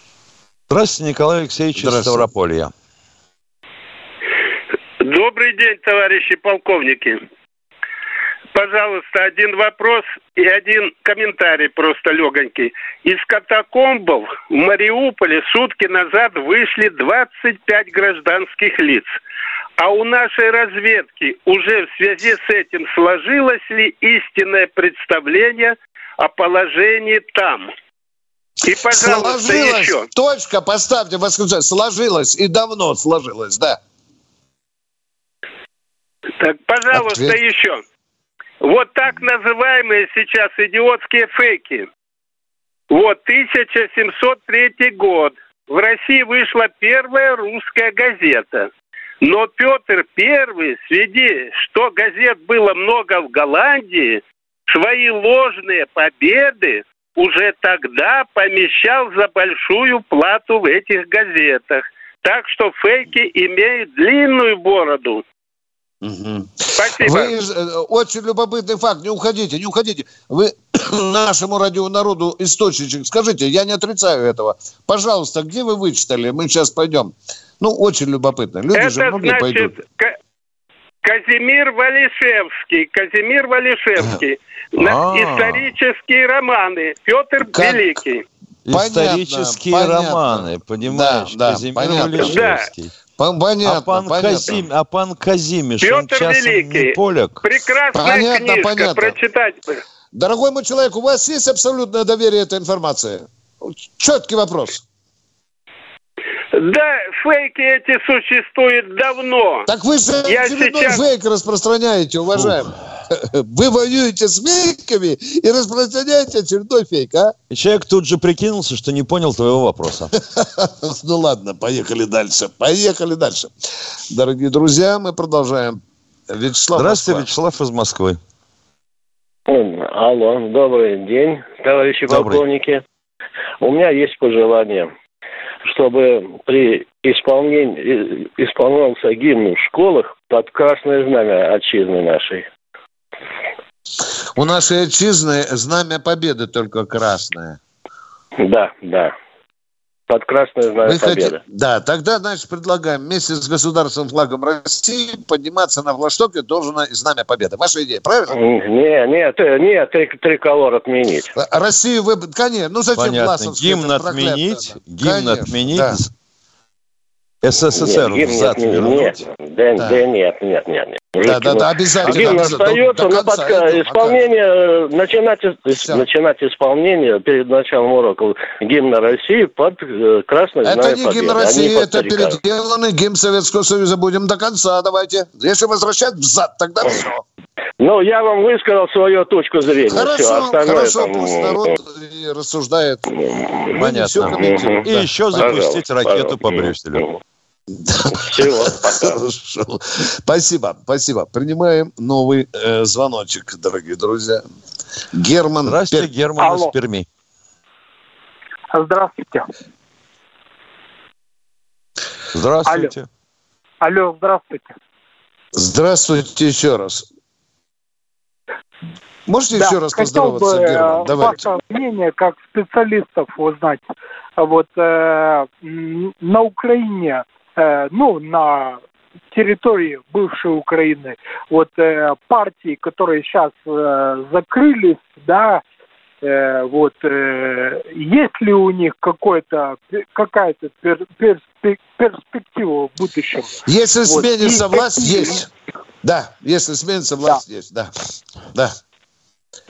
Здравствуйте, Николай Алексеевич из Ставрополья. Добрый день, товарищи полковники. Пожалуйста, один вопрос и один комментарий просто легонький. Из катакомбов в Мариуполе сутки назад вышли 25 гражданских лиц – а у нашей разведки уже в связи с этим сложилось ли истинное представление о положении там? И, пожалуйста, сложилось, еще. Точка, поставьте восклицательное. Сложилось и давно сложилось, да. Так, пожалуйста, Ответ. еще. Вот так называемые сейчас идиотские фейки. Вот 1703 год. В России вышла первая русская газета. Но Петр Первый, сведи, что газет было много в Голландии, свои ложные победы уже тогда помещал за большую плату в этих газетах. Так что фейки имеют длинную бороду. Угу. Спасибо. Вы, э, очень любопытный факт, не уходите, не уходите. Вы нашему радионароду источничек, скажите, я не отрицаю этого. Пожалуйста, где вы вычитали? Мы сейчас пойдем. Ну, очень любопытно. Люди Это же многие значит, пойдут. Казимир Валишевский. Казимир Валишевский. А. Исторические романы. Петр как? Великий. Исторические понятно, романы, понимаешь? Да, да, Казимир понятно. Валишевский. Понятно, а пан, понятно. Казим, а пан Казимиш, Петр он Великий. не поляк? Прекрасная понятно, книжка, понятно. прочитать. Дорогой мой человек, у вас есть абсолютное доверие этой информации? Четкий вопрос. Да, фейки эти существуют давно. Так вы же Я очередной сейчас... фейк распространяете, уважаемый. Вы воюете с фейками и распространяете очередной фейк, а? И человек тут же прикинулся, что не понял твоего вопроса. Ну ладно, поехали дальше. Поехали дальше. Дорогие друзья, мы продолжаем. Вячеслав Здравствуйте, Вячеслав из Москвы. Алло, добрый день, товарищи добрый. полковники. У меня есть пожелание чтобы при исполнении исполнялся гимн в школах под красное знамя отчизны нашей. У нашей отчизны знамя победы только красное. Да, да под красное знамя Вы победы. Хотите... Да, тогда, значит, предлагаем вместе с государственным флагом России подниматься на флагштоке должен знамя победы. Ваша идея, правильно? Нет, нет, нет, три, триколор отменить. Россию вы... Конечно, ну зачем Понятно. Гимн отменить, гимн Конечно, отменить, да. СССР нет, взад нет, вернуть? Нет, да, да. да нет, нет, нет. нет. Да, да, да, обязательно. Гимн остается, но под исполнение, пока. начинать, Все. начинать исполнение перед началом урока гимна России под э, красной Это не гимн а России, это переделанный гимн Советского Союза. Будем до конца, давайте. Если возвращать взад, тогда все. Ну, я вам высказал свою точку зрения. Хорошо, все, хорошо, там... пусть народ рассуждает. Понятно. И еще запустить ракету по Брюсселю. Хорошо. Спасибо, спасибо. Принимаем новый э, звоночек, дорогие друзья. Герман. Здравствуйте, Пер... Герман Алло. из Перми. Здравствуйте. Здравствуйте. Алло, Алло здравствуйте. Здравствуйте еще раз. Можете да, еще раз поздороваться, бы, Герман? Э, Давайте. Ваше мнение как специалистов узнать. Вот э, на Украине ну, на территории бывшей Украины, вот э, партии, которые сейчас э, закрылись, да, э, вот э, есть ли у них какой-то какая-то пер, перспектива в будущем? Если вот. сменится И власть, какие... есть. Да, если сменится власть, да. есть, да, да.